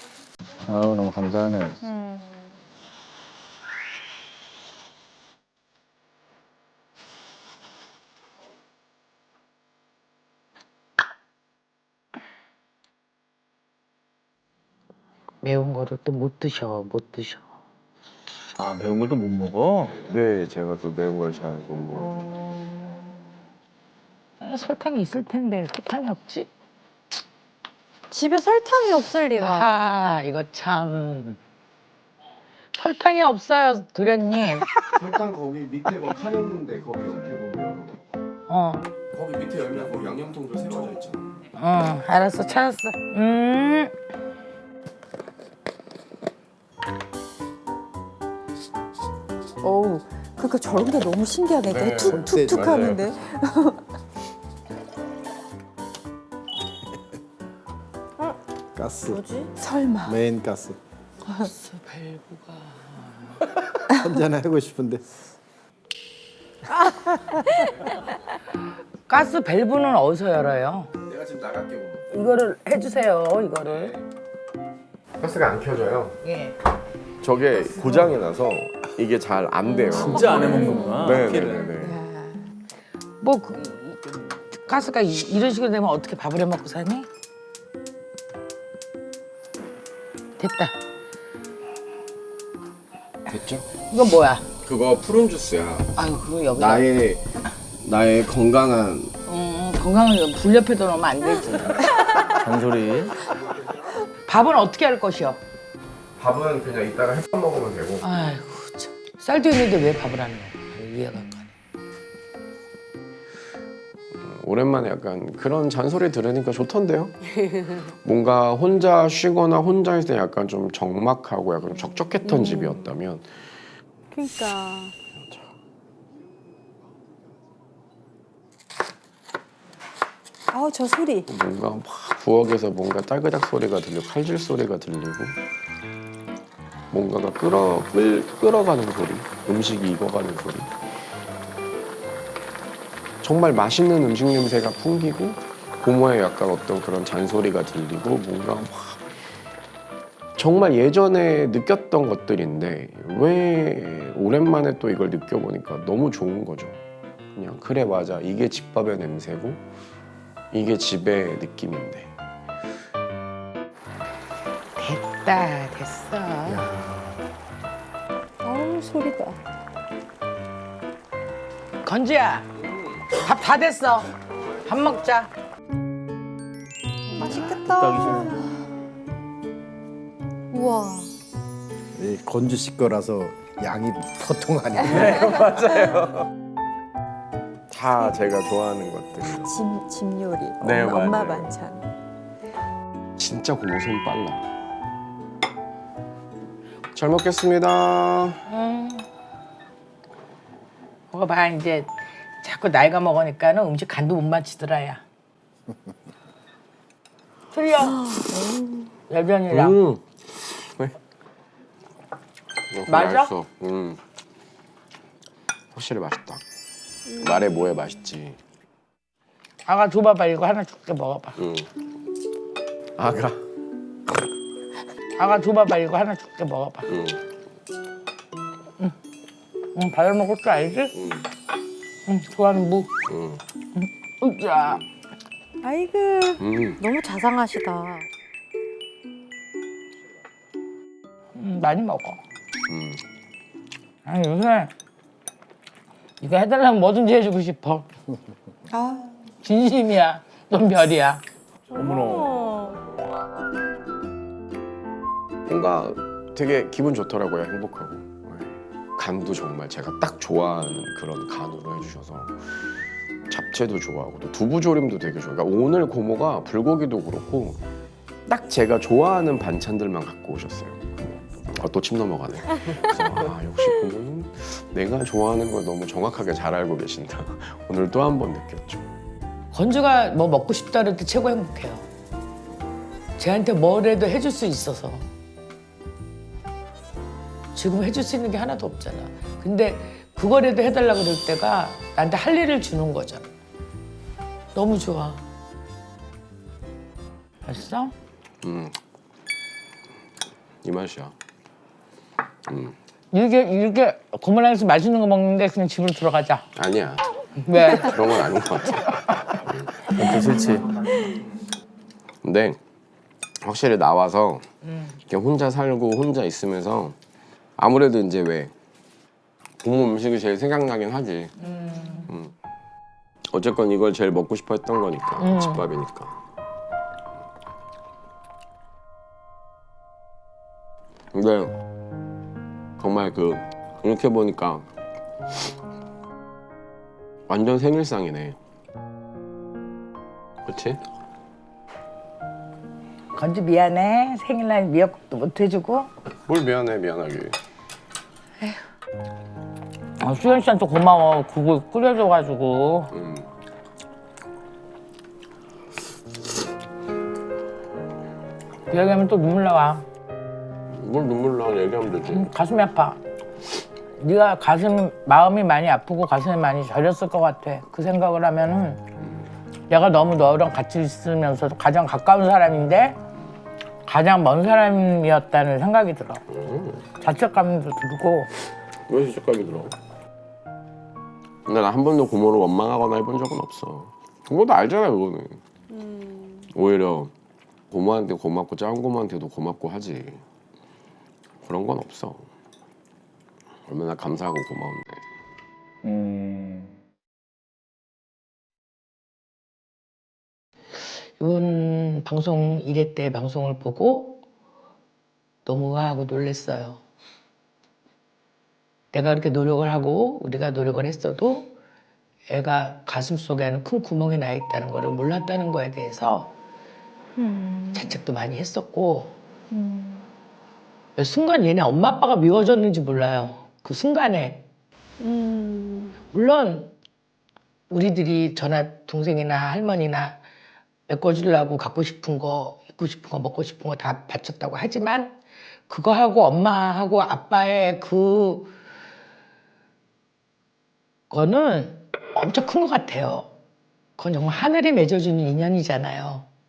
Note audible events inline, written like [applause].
아유 너무 감사하네. 매운 거를 또 못 드셔, 못 드셔. 아 매운 걸 또 못 먹어? 네, 제가 그 매운 걸 잘 못 먹어. 설탕이 있을 텐데 설탕이 없지? 집에 설탕이 없을 리가. 아, 이거 참. 설탕이 없어요, 도련님. [laughs] 설탕 거기 밑에 뭐칸 있는데 거기 옆에 보면 어, 거기 밑에 열면 거기 양념통도 세워져 있잖아. 어, 알았어, 찾았어. 음. 어우, 그러니까 저런 게 너무 신기하네. 네, 툭툭툭 맞아요. 하는데. 가스 뭐지? 설마. 메인 가스 가스 밸브가. 한잔 하고 싶은데 [laughs] 가스 밸브는 어디서 열어요? 내가 지금 나갈게 뭐. 이거를 해주세요, 이거를. 가스가 안 켜져요. 예. 저게 고장이 나서 이게 잘 안 돼요. 진짜 안 해먹는구나. 네, 네, 키를. 네, 네. 뭐, 그, 이- 가스가 이, 이런 식으로 되면 어떻게 밥을 해 먹고 사니? 됐다. 됐죠? 이건 뭐야? 그거 푸른 주스야. 아유, 그거 여기 다. 나의 나의 건강한 음, 건강을 불 옆에다 놓으면 안 되지. 잔소리. 밥은 어떻게 할 것이요? 밥은 그냥 이따가 햇밥 먹으면. 쌀도 있는데 왜 밥을 하는 거야? 아유, 이해가 안 가네. 오랜만에 약간 그런 잔소리 들으니까 좋던데요. [laughs] 뭔가 혼자 쉬거나 혼자 있을 때 약간 좀 적막하고 약간 좀 적적했던 집이었다면 그러니까. 아우, 저 소리. 뭔가 막 부엌에서 뭔가 딸그닥 소리가 들리고 칼질 소리가 들리고 뭔가가 끓어 끓, 끓어가는 소리 음식이 익어가는 소리. 정말 맛있는 음식 냄새가 풍기고 고모의 약간 어떤 그런 잔소리가 들리고 뭔가 막 정말 예전에 느꼈던 것들인데 왜 오랜만에 또 이걸 느껴보니까 너무 좋은 거죠. 그냥 그래 맞아. 이게 집밥의 냄새고 이게 집의 느낌인데. 됐다, 됐어. 아우, 소리가. 건주야, 밥 다 됐어. 밥 먹자. 맛있겠다. 우와. 이 건주 씨 거라서 양이 보통 아니에요. [laughs] 다 제가 좋아하는 것들 집, 집 요리. 네, 엄마, 엄마 맞아요. 반찬. 진짜 손 빨라 잘 먹겠습니다 음. 먹어봐 이제 자꾸 나이가 먹으니까는 음식 간도 못 맞추더라야. 틀려. 열변이랑. 음. 왜? 맞아? 맛있어. 음. 확실히 맛있다 말해 뭐해 맛있지 아가 줘봐봐 이거 하나 줄게 먹어봐. 음. 아가 아가 줘봐봐 이거 하나 줄게 먹어봐. 음. 응 받아 먹을 줄 알지? 음. 응 좋아하는 무. 음. 으쌰. 아이고. 음. 너무 자상하시다. 음, 많이 먹어. 음. 아니 요새 이거 해달라면 뭐든지 해주고 싶어. 아, 진심이야. 넌 별이야. 어머나. 뭔가 되게 기분 좋더라고요 행복하고 네. 간도 정말 제가 딱 좋아하는 그런 간으로 해주셔서 잡채도 좋아하고 또 두부조림도 되게 좋아요 그러니까 오늘 고모가 불고기도 그렇고 딱 제가 좋아하는 반찬들만 갖고 오셨어요 아, 또 침 넘어가네 그래서 아 역시 고모는 내가 좋아하는 걸 너무 정확하게 잘 알고 계신다 오늘 또 한 번 느꼈죠 건주가 뭐 먹고 싶다 그럴 때 최고 행복해요. 쟤한테 뭐라도 해줄 수 있어서. 지금 해줄 수 있는 게 하나도 없잖아. 근데 그거라도 해달라고 그럴 때가 나한테 할 일을 주는 거잖아. 너무 좋아. 맛있어? 음. 이 맛이야. 이렇게 이렇게 고모랑에서 맛있는 거 먹는데 그냥 집으로 들어가자. 아니야. 왜? 그런 건 아닌 것 같아. 그것도 싫지. 근데 확실히 나와서 이렇게 혼자 살고 혼자 있으면서 아무래도 이제 왜 부모 음식이 제일 생각나긴 하지. 음. 어쨌건 이걸 제일 먹고 싶어 했던 거니까 집밥이니까. 근데 정말 그 이렇게 보니까 완전 생일상이네. 그렇지? 건주 미안해. 생일날 미역국도 못 해주고. 뭘 미안해 미안하게. 아, 수현 씨한테 고마워. 국을 끓여줘가지고. 음. 그 얘기하면 또 눈물 나와. 뭘 눈물 나 얘기하면 되지. 음, 가슴이 아파. 네가 가슴 마음이 많이 아프고 가슴이 많이 저렸을 것 같아. 그 생각을 하면은 내가 너무 너랑 같이 있으면서도 가장 가까운 사람인데 가장 먼 사람이었다는 생각이 들어. 자책감도 들고 왜 시작하게 들어? 근데 나 한 번도 고모를 원망하거나 해본 적은 없어. 고모도 알잖아 그거는. 오히려 고모한테 고맙고 작은 고모한테도 고맙고 하지. 그런 건 없어. 얼마나 감사하고 고마운데. 음. 방송 1회 때 방송을 보고 너무 하고 놀랬어요. 내가 그렇게 노력을 하고 우리가 노력을 했어도 애가 가슴 속에는 큰 구멍이 나 있다는 거를 몰랐다는 거에 대해서 자책도 많이 했었고 순간 얘네 엄마 아빠가 미워졌는지 몰라요. 그 순간에 물론 우리들이 저나 동생이나 할머니나 메꿔주려고 갖고 싶은 거, 입고 싶은 거, 먹고 싶은 거 다 바쳤다고 하지만 그거하고 엄마하고 아빠의 그 거는 엄청 큰 것 같아요. 그건 정말 하늘이 맺어주는 인연이잖아요.